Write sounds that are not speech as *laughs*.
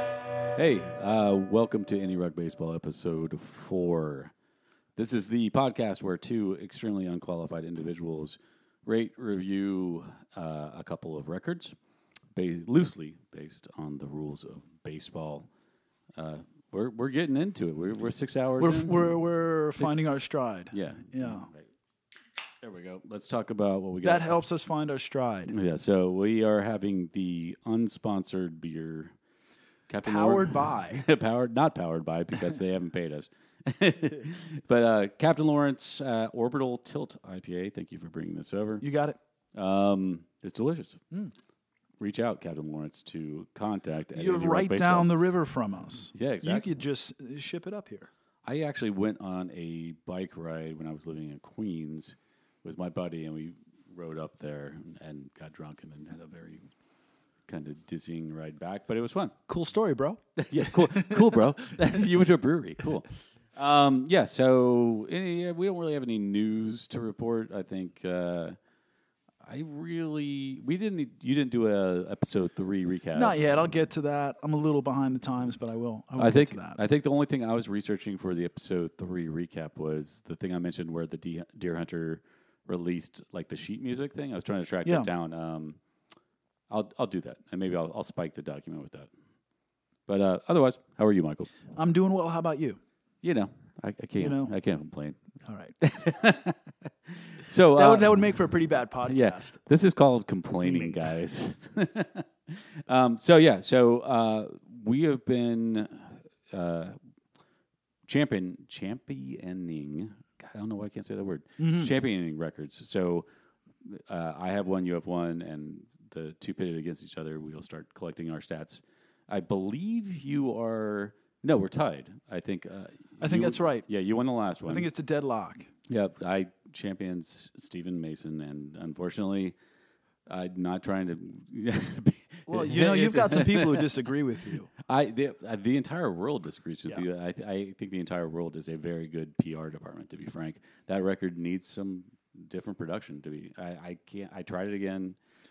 Hey, uh, welcome to Indie Rock Baseball episode four. This is the podcast where two extremely unqualified individuals rate, review uh, a couple of records, ba- loosely based on the rules of baseball. Uh, we're we're getting into it. We're, we're six hours. We're, in. we're, we're finding our stride. yeah Mm-hmm. Yeah. Right. There we go. Let's talk about what we got. That helps us find our stride. Yeah, so we are having the unsponsored beer. Captain *laughs* Lord- Powered by. powered not powered by because they haven't paid us. *laughs* but uh, Captain Lawrence uh, Orbital Tilt IPA. Thank you for bringing this over. You Hmm. got it. Um, it's delicious. Reach out, Captain Lawrence, to contact. At You're Indie Rock right Baseball. Mm-hmm. down the river from us. Yeah, exactly. You could just uh, ship it up here. I actually went on a bike ride when I was living in Queens with my buddy, and we rode up there and, and got drunk, and then had a very kind of dizzying ride back. But it was fun. Cool story, bro. *laughs* yeah, cool, cool, bro. *laughs* you went to a brewery, cool. Um, yeah, so any, we don't really have any news to report. I think uh, I really we didn't. You didn't do a episode three recap. Not yet. I'll get to that. I'm a little behind the times, but I will. I, will I get think to that. I think the only thing I was researching for the episode three recap was the thing I mentioned where the De- Deer Hunter released like the sheet music thing. I was trying to track Yeah. that down. Um, I'll I'll do that, and maybe I'll, I'll spike the document with that. But uh, otherwise, how are you, Michael? I'm doing well. How about you? You know, I, I can't. know. I can't complain. *laughs* All right. So That uh, would, that would make for a pretty bad podcast. yeah, this is called complaining, guys. *laughs* um, so yeah, so uh, we have been uh, champion championing. God, I don't know why I can't say that word. Mm-hmm. Championing records. So uh, I have one, you have one, and the two pitted against each other. We'll start collecting our stats. I believe you are. No, we're tied. I think. Uh, I think you- that's right. Yeah, you won the last one. I think it's a deadlock. Yep, I champions Stephen Mason, and unfortunately, I'm not trying to. *laughs* be- Well, *laughs* you know, you've got some people who disagree with you. I the, uh, the entire world disagrees with Yeah. you. I, I think the entire world is a very good PR department. To be frank, that record needs some different production. To be, I, I can't. I tried it again.